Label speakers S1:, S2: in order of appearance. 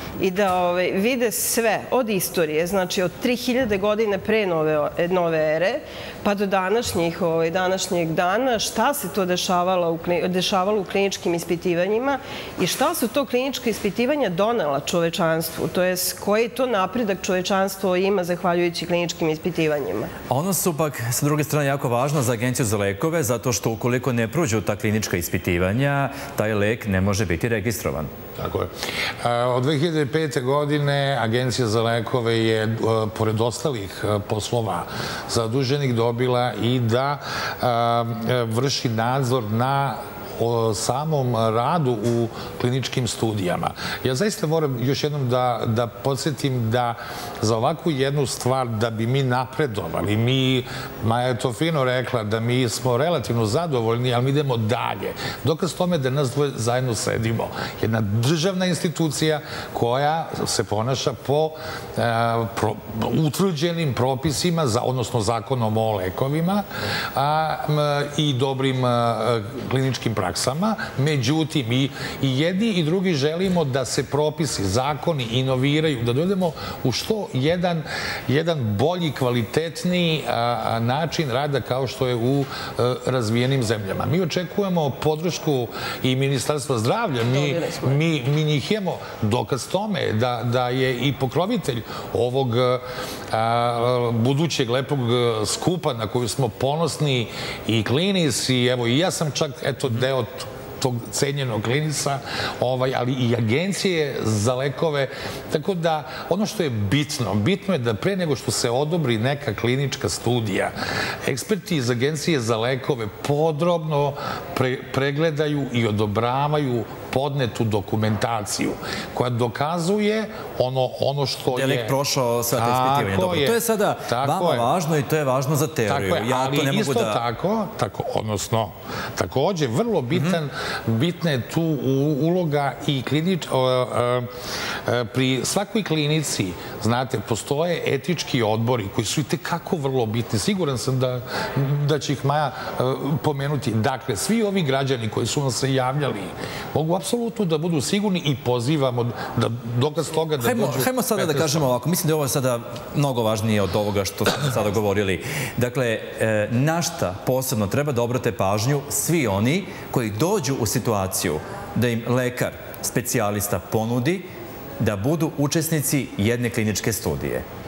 S1: i da ovaj, vide sve od istorije, znači od 3000 godine pre nove, nove ere, pa do današnjih, ovaj, današnjeg dana, šta se to dešavalo u, dešavalo u kliničkim ispitivanjima i šta su to klinička ispitivanja donela čovečanstvu, to je koji to napredak čovečanstvo ima zahvaljujući kliničkim ispitivanjima.
S2: A ono su pak, sa druge strane, jako važno za Agenciju za lekove, zato što ukoliko ne prođu ta klinička ispitivanja, taj lek ne može biti registrovan.
S3: Tako je. Od 2005. godine Agencija za lekove je, pored ostalih poslova zaduženih, dobila i da vrši nadzor na o samom radu u kliničkim studijama. Ja zaista moram još jednom da, da podsjetim da za ovakvu jednu stvar da bi mi napredovali, mi, Maja je to fino rekla, da mi smo relativno zadovoljni, ali mi idemo dalje. Dokaz tome da nas dvoje zajedno sedimo. Jedna državna institucija koja se ponaša po e, pro, utvrđenim propisima, za, odnosno zakonom o lekovima a, i dobrim a, kliničkim praksama. Međutim, i, i jedni i drugi želimo da se propisi, zakoni inoviraju, da dođemo u što jedan, jedan bolji, kvalitetniji a, način rada kao što je u a, razvijenim zemljama. Mi očekujemo podršku i Ministarstva zdravlja. Mi, mi, mi njih imamo dokaz tome da, da je i pokrovitelj ovog a, budućeg lepog skupa na koju smo ponosni i klinis i evo i ja sam čak eto deo deo tog cenjenog klinisa, ovaj, ali i agencije za lekove. Tako da, ono što je bitno, bitno je da pre nego što se odobri neka klinička studija, eksperti iz agencije za lekove podrobno pre, pregledaju i odobravaju podnetu dokumentaciju koja dokazuje ono, ono što je...
S2: Delik prošao sve te ispitivanje. Dobro, je, to je sada vama je. važno i to je važno za teoriju.
S3: Tako je, ja ali to ne isto mogu da... tako, tako, odnosno, takođe, vrlo bitan, mm -hmm. bitna je tu uloga i klinič, o, o, o, pri svakoj klinici, znate, postoje etički odbori koji su i tekako vrlo bitni. Siguran sam da, da će ih Maja pomenuti. Dakle, svi ovi građani koji su nam se javljali mogu apsolutno da budu sigurni i pozivamo da dokaz toga da
S2: hajmo, dođu... Hajmo sada da kažemo ovako, mislim da je ovo sada mnogo važnije od ovoga što smo sada govorili. Dakle, e, na šta posebno treba da obrate pažnju svi oni koji dođu u situaciju da im lekar, specijalista ponudi da budu učesnici jedne kliničke studije